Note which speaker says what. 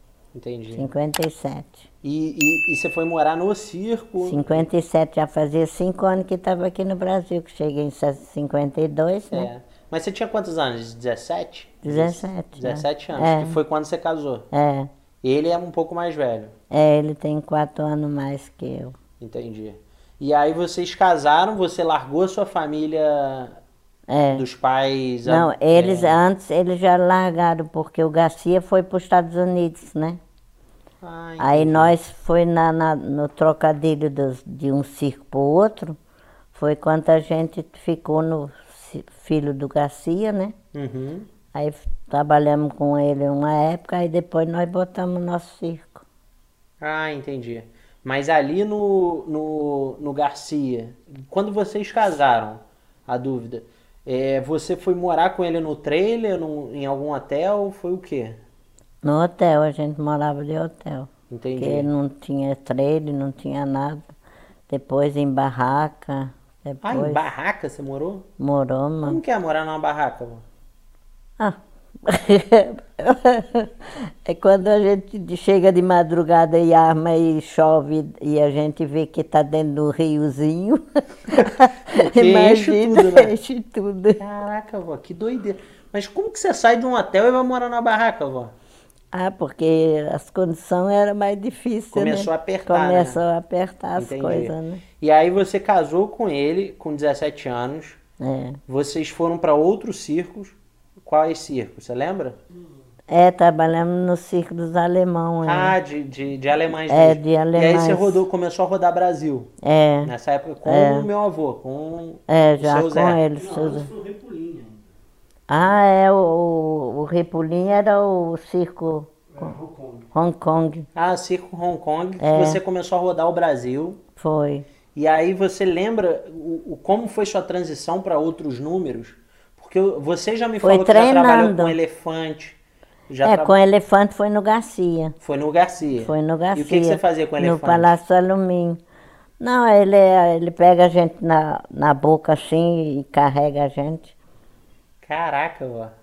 Speaker 1: Entendi.
Speaker 2: 57.
Speaker 1: E, e, e você foi morar no circo?
Speaker 2: 57, já fazia cinco anos que estava aqui no Brasil, que cheguei em 52, né?
Speaker 1: É. Mas você tinha quantos anos? 17?
Speaker 2: 17, né?
Speaker 1: 17 anos,
Speaker 2: É.
Speaker 1: que foi quando você casou.
Speaker 2: É.
Speaker 1: Ele é um pouco mais velho,
Speaker 2: É, ele tem quatro anos mais que eu.
Speaker 1: entendi. E aí vocês casaram, você largou a sua família
Speaker 2: É.
Speaker 1: dos pais. a-
Speaker 2: Não, eles
Speaker 1: é.
Speaker 2: antes eles já largaram, porque o Garcia foi para os Estados Unidos, né?
Speaker 1: Ah,
Speaker 2: Aí nós foi na, na- no trocadilho dos- de um circo para o outro, foi quando a gente ficou no ci- filho do Garcia, né?
Speaker 1: uhum.
Speaker 2: Aí f- trabalhamos com ele uma época, aí depois nós botamos o nosso circo.
Speaker 1: Ah, entendi. Mas ali no, no, no Garcia, quando vocês casaram, a dúvida, é, você foi morar com ele no trailer, num- em algum hotel? Foi o quê?
Speaker 2: No hotel, a gente morava de hotel. Porque
Speaker 1: Entendi.
Speaker 2: não tinha trailer, não tinha nada. Depois em barraca,
Speaker 1: Ah,
Speaker 2: depois
Speaker 1: em barraca você morou?
Speaker 2: morou, mano.
Speaker 1: Como que é morar numa barraca? Vô?
Speaker 2: Ah. É quando a gente chega de madrugada e arma e chove e a gente vê que tá dentro do riozinho.
Speaker 1: enche tudo, né?
Speaker 2: enche tudo.
Speaker 1: Caraca, vó, que doideira. Mas como que você sai de um hotel e vai morar numa barraca, vó?
Speaker 2: Ah, porque as condições eram mais difíceis,
Speaker 1: Começou a
Speaker 2: né?
Speaker 1: apertar, né?
Speaker 2: Começou a apertar as
Speaker 1: Entendi.
Speaker 2: coisas, né?
Speaker 1: E aí você casou com ele com 17 anos.
Speaker 2: É.
Speaker 1: Vocês foram para outros circos. Quais circos? Você lembra?
Speaker 2: É, trabalhamos no circo dos alemão, né?
Speaker 1: Ah, de, de, de alemães
Speaker 2: É,
Speaker 1: mesmo.
Speaker 2: de
Speaker 1: E aí
Speaker 2: alemães.
Speaker 1: você rodou, começou a rodar Brasil.
Speaker 2: É,
Speaker 1: Nessa época com
Speaker 2: É.
Speaker 1: o meu avô, com
Speaker 2: é,
Speaker 1: o
Speaker 2: já
Speaker 1: seu
Speaker 2: com
Speaker 1: Zé.
Speaker 2: eles. tudo.
Speaker 3: Isso foi o Repulinha. né?
Speaker 2: Ah, é, o, o, o Repulim era o circo
Speaker 3: Era É, Hong
Speaker 2: Hong Kong,
Speaker 1: Ah, circo Hong Kong. que
Speaker 2: É.
Speaker 1: Você começou a rodar o Brasil.
Speaker 2: foi.
Speaker 1: E aí você lembra o, o- como foi sua transição para outros números? Porque eu- você já me
Speaker 2: Foi
Speaker 1: falou que já trabalhou
Speaker 2: treinando.
Speaker 1: com elefante. Já
Speaker 2: é,
Speaker 1: tra-
Speaker 2: com elefante foi no Garcia.
Speaker 1: Foi no Garcia.
Speaker 2: Foi no Garcia.
Speaker 1: E o que, que você fazia com
Speaker 2: No
Speaker 1: elefante?
Speaker 2: Palácio Alumínio. Não, ele, é- ele pega a gente na, na boca assim e carrega a gente,
Speaker 1: Caraca, ó.